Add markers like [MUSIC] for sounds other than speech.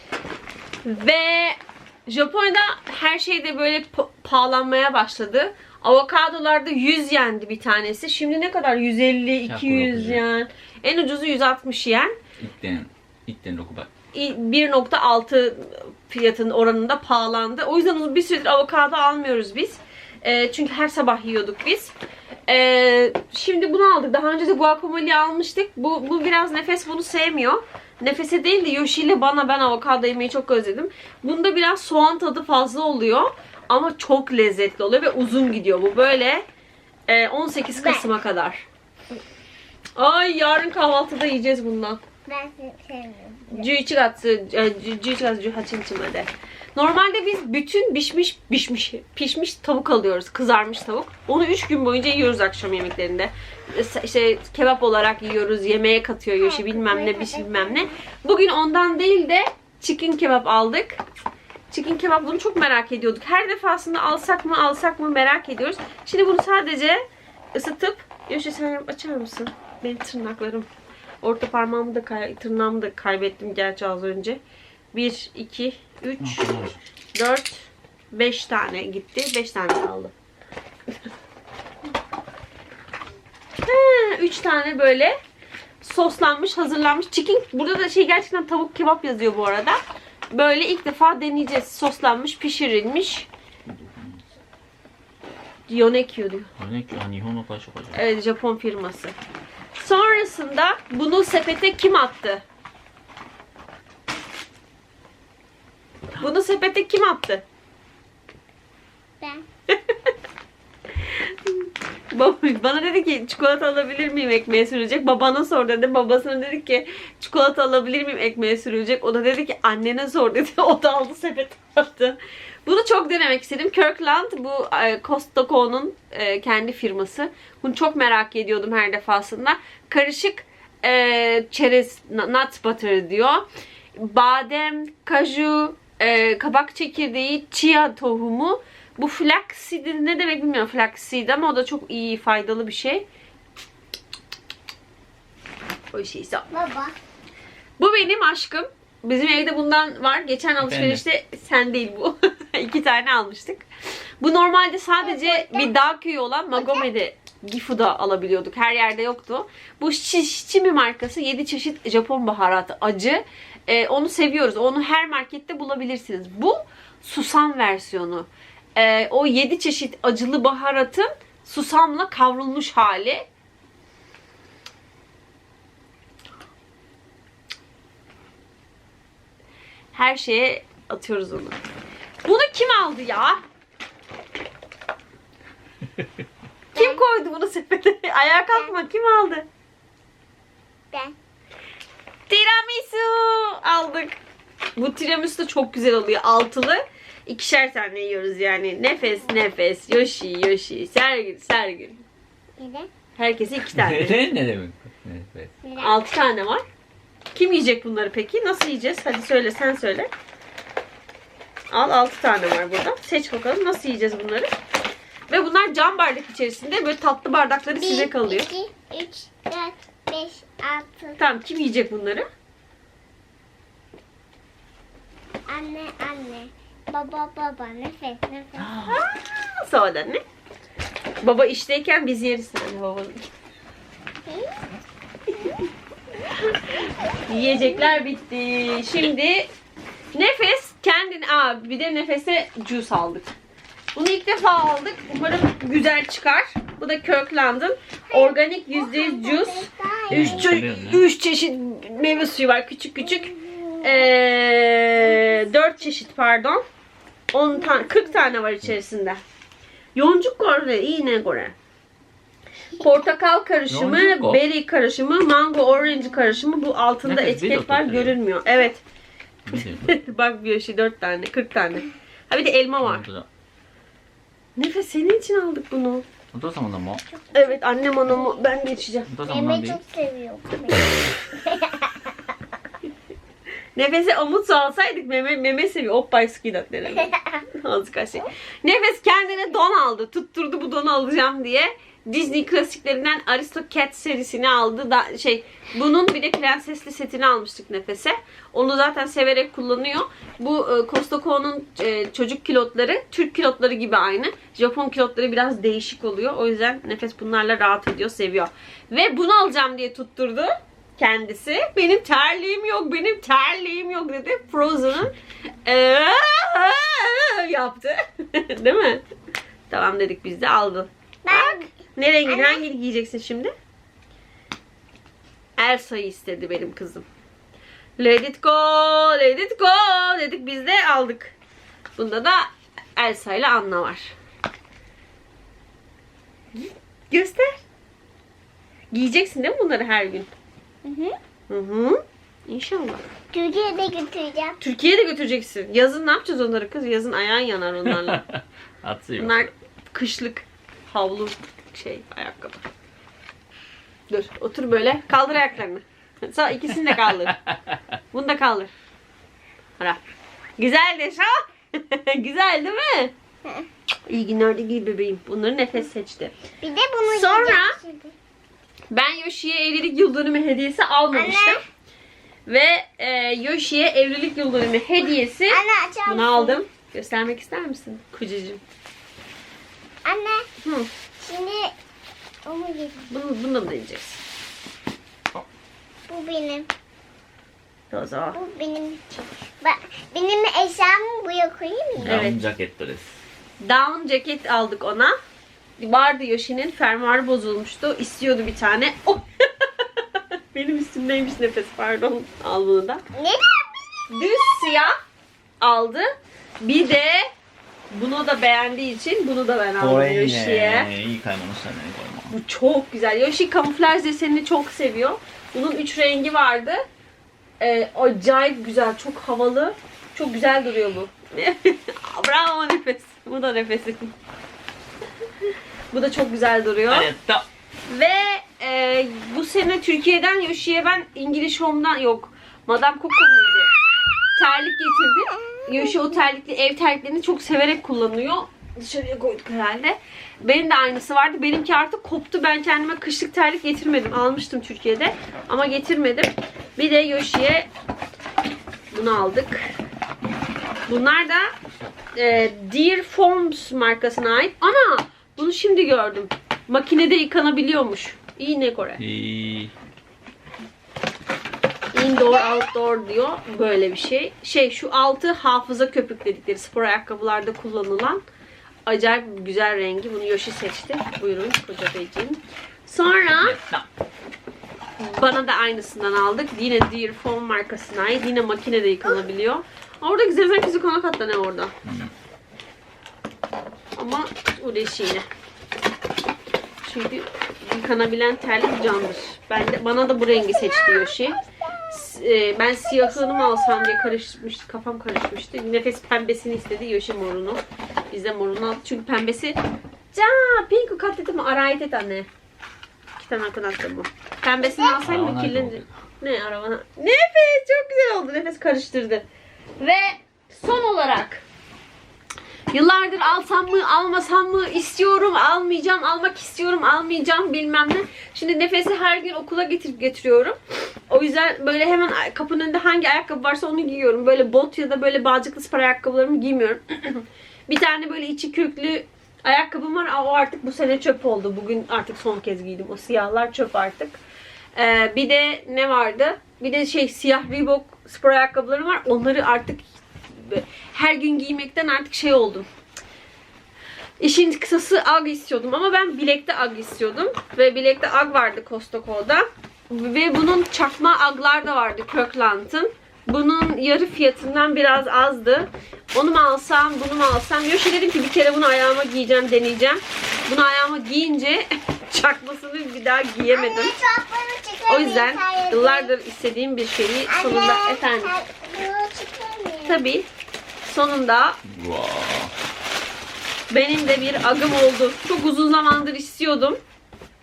Ve Japonya'da her şey de böyle pa- pahalanmaya başladı. Avokadolarda 100 yendi bir tanesi. Şimdi ne kadar? 150, 200 160 yen. En ucuzu 160 yen. 1.6倍。1.6 fiyatın oranında pahalandı. O yüzden bir süredir avokado almıyoruz biz. Ee, çünkü her sabah yiyorduk biz. Ee, şimdi bunu aldık. Daha önce de guacamole almıştık. Bu, bu biraz nefes bunu sevmiyor. Nefese değil de Yoshi ile bana ben avokado yemeyi çok özledim. Bunda biraz soğan tadı fazla oluyor ama çok lezzetli oluyor ve uzun gidiyor bu. Böyle e, 18 Kasım'a kadar. Ay yarın kahvaltıda yiyeceğiz bundan. Ben sevmiyorum. Cüyçigatsı. E, Normalde biz bütün pişmiş, pişmiş, pişmiş tavuk alıyoruz. Kızarmış tavuk. Onu 3 gün boyunca yiyoruz akşam yemeklerinde. E, işte kebap olarak yiyoruz, yemeğe katıyor Yoshi bilmem ne, bir şey, bilmem ne. Bugün ondan değil de chicken kebap aldık. Chicken kebap bunu çok merak ediyorduk. Her defasında alsak mı alsak mı merak ediyoruz. Şimdi bunu sadece ısıtıp Yoshi sen açar mısın? Benim tırnaklarım. Orta parmağımı da kay- tırnağımı da kaybettim gerçi az önce. 1, 2, 3, 4, 5 tane gitti. 5 tane kaldı. 3 tane böyle soslanmış, hazırlanmış. Chicken, burada da şey gerçekten tavuk kebap yazıyor bu arada. Böyle ilk defa deneyeceğiz. Soslanmış, pişirilmiş. Yonekyo diyor. Örnek yani Nihon'u karşı koyacağım. Evet, Japon firması. Sonrasında bunu sepete kim attı? Bunu sepete kim attı? Ben. [LAUGHS] Bana dedi ki çikolata alabilir miyim ekmeğe sürülecek. Babana sor dedi. Babasına dedi ki çikolata alabilir miyim ekmeğe sürülecek. O da dedi ki annene sor [LAUGHS] dedi. O da aldı sepete attı. Bunu çok denemek istedim. Kirkland bu e, Costco'nun e, kendi firması. Bunu çok merak ediyordum her defasında. Karışık e, çerez nut butter diyor. Badem, kaju, e, kabak çekirdeği, chia tohumu. Bu flaxseed ne demek bilmiyorum flaxseed ama o da çok iyi faydalı bir şey. O şeyse. Baba. Bu benim aşkım. Bizim evde bundan var. Geçen alışverişte sen değil bu. [LAUGHS] İki tane almıştık. Bu normalde sadece bir dağ köyü olan Magome'de Gifu'da alabiliyorduk. Her yerde yoktu. Bu Shichimi markası 7 çeşit Japon baharatı acı. Ee, onu seviyoruz. Onu her markette bulabilirsiniz. Bu susam versiyonu. Ee, o 7 çeşit acılı baharatın susamla kavrulmuş hali. Her şeye atıyoruz onu. Bunu kim aldı ya? [LAUGHS] kim koydu bunu sepete? [LAUGHS] Ayağa kalkma. Kim aldı? Ben. Tiramisu aldık. Bu tiramisu da çok güzel oluyor. Altılı. İkişer tane yiyoruz yani. Nefes nefes. Yoshi Yoshi. Sergil Sergil. Neden? Herkese iki tane. [LAUGHS] ne, ne demek? Evet. Neden? Altı tane var. Kim yiyecek bunları peki? Nasıl yiyeceğiz? Hadi söyle sen söyle. Al altı tane var burada. Seç bakalım nasıl yiyeceğiz bunları. Ve bunlar cam bardak içerisinde böyle tatlı bardakları size kalıyor. 2, 3, 4, 5, 6. Tamam kim yiyecek bunları? Anne anne. Baba baba. Nefes nefes. Sonra ne? Baba işteyken biz yeriz yani babanın. [LAUGHS] Yiyecekler bitti. Şimdi nefes kendin aa bir de nefese juice aldık. Bunu ilk defa aldık. Umarım güzel çıkar. Bu da Kirkland'ın organik %100 juice. Üç, çe- üç çeşit meyve suyu var küçük küçük. Ee, dört çeşit pardon. 10 tane 40 tane var içerisinde. Yoncuk korne iğne göre. Portakal karışımı, Yoncuk. berry karışımı, mango orange karışımı. Bu altında Herkes etiket var görünmüyor. Evet. [LAUGHS] Bak bir şey 4 tane, 40 tane. Ha bir de elma var. Nefes senin için aldık bunu. Evet annem anamı ben de içeceğim. Yemeği çok seviyorum. [LAUGHS] Nefese omut su alsaydık meme, meme seviyor. Oppay skidat derim. Azıcık aşağı. Nefes kendine don aldı. Tutturdu bu donu alacağım diye. Disney klasiklerinden Aristocat serisini aldı. Da, şey bunun bir de prensesli setini almıştık Nefes'e. Onu zaten severek kullanıyor. Bu e, Costco'nun e, çocuk kilotları Türk kilotları gibi aynı. Japon kilotları biraz değişik oluyor. O yüzden Nefes bunlarla rahat ediyor, seviyor. Ve bunu alacağım diye tutturdu kendisi. Benim terliğim yok, benim terliğim yok dedi. Frozen'ın eee yaptı. [LAUGHS] Değil mi? Tamam dedik biz de aldın. Ben Ne rengin? Anne. Hangi giyeceksin şimdi? Elsa'yı istedi benim kızım. Let it go, let it go dedik biz de aldık. Bunda da Elsa ile Anna var. Göster. Giyeceksin değil mi bunları her gün? Hı hı. İnşallah. Türkiye'ye de götüreceğim. Türkiye'ye de götüreceksin. Yazın ne yapacağız onları kız? Yazın ayağın yanar onlarla. [LAUGHS] Atıyor. Bunlar kışlık havlu şey ayakkabı. Dur otur böyle. Kaldır ayaklarını. Sağ ikisini de kaldır. [LAUGHS] Bunu da kaldır. Ara. Güzel de şu. [LAUGHS] Güzel değil mi? İyi günler iyi bebeğim. Bunları nefes seçti. Bir de bunu Sonra ben Yoshi'ye evlilik yıl dönümü hediyesi almamıştım. Anne. Ve e, Yoshi'ye evlilik yıl dönümü hediyesi Anne, bunu aldım. Göstermek ister misin kucacığım? Anne Hı. şimdi onu yedim. Bunu, bunu da mı deneyeceksin? Bu benim. Dozo. Bu benim. Benim eşyamı buraya koyayım mı? Evet. Down ceket dress. Down ceket aldık ona vardı Yoshi'nin fermuarı bozulmuştu. İstiyordu bir tane. Oh! [LAUGHS] Benim üstümdeymiş nefes pardon. Al bunu da. Düz siyah aldı. Bir de bunu da beğendiği için bunu da ben aldım Yoshi'ye. İyi これいい Yoshi'ye. ね。いい買い物したね、これも。Bu çok güzel. Yoshi kamuflaj desenini çok seviyor. Bunun üç rengi vardı. Ee, acayip güzel, çok havalı. Çok güzel duruyor bu. [LAUGHS] Bravo nefes. Bu da nefesim. Bu da çok güzel duruyor. Hayatta. Ve e, bu sene Türkiye'den Yoshi'ye ben İngiliz Home'dan yok. Madame Coco muydu? Terlik getirdi. Yoshi o terlikli ev terliklerini çok severek kullanıyor. Dışarıya koyduk herhalde. Benim de aynısı vardı. Benimki artık koptu. Ben kendime kışlık terlik getirmedim. Almıştım Türkiye'de ama getirmedim. Bir de Yoshi'ye bunu aldık. Bunlar da e, Dear Forms markasına ait. Ana! Bunu şimdi gördüm. Makinede yıkanabiliyormuş. İyi ne Kore. İyi. Indoor, outdoor diyor. Böyle bir şey. Şey şu altı hafıza köpük dedikleri spor ayakkabılarda kullanılan acayip güzel rengi. Bunu Yoshi seçti. Buyurun koca beyciğim. Sonra bana da aynısından aldık. Yine Dear Foam markasına ait. Yine makinede yıkanabiliyor. Orada güzel güzel fizik ona katta ne orada. Ama uğraşı yine. Çünkü yıkanabilen terlik candır. Ben de, bana da bu rengi seçti Yoshi. S- e, Ben siyahını mı alsam diye karışmış, kafam karışmıştı. Nefes pembesini istedi, Yoshi morunu. Biz de morunu aldık. Çünkü pembesi... Ja, pink katledim arayet et anne. İki tane arkadaşlar bu. Pembesini alsaydım kirlendi. nerede Ne arabana? Nefes çok güzel oldu. Nefes karıştırdı. Ve son olarak Yıllardır alsam mı almasam mı istiyorum almayacağım almak istiyorum almayacağım bilmem ne. Şimdi nefesi her gün okula getirip getiriyorum. O yüzden böyle hemen kapının önünde hangi ayakkabı varsa onu giyiyorum. Böyle bot ya da böyle bağcıklı spor ayakkabılarımı giymiyorum. [CLEARS THROAT] bir tane böyle içi köklü ayakkabım var. O artık bu sene çöp oldu. Bugün artık son kez giydim. O siyahlar çöp artık. Ee, bir de ne vardı? Bir de şey siyah Reebok spor ayakkabılarım var. Onları artık her gün giymekten artık şey oldum. İşin kısası AG istiyordum ama ben bilekte AG istiyordum. Ve bilekte AG vardı Costco'da. Ve bunun çakma AG'lar da vardı Kirkland'ın. Bunun yarı fiyatından biraz azdı. Onu mu alsam, bunu mu alsam? Yoshi dedim ki bir kere bunu ayağıma giyeceğim, deneyeceğim. Bunu ayağıma giyince [LAUGHS] çakmasını bir daha giyemedim. O yüzden yıllardır istediğim bir şeyi sonunda efendim. Tabii sonunda Wow. benim de bir agım oldu. Çok uzun zamandır istiyordum.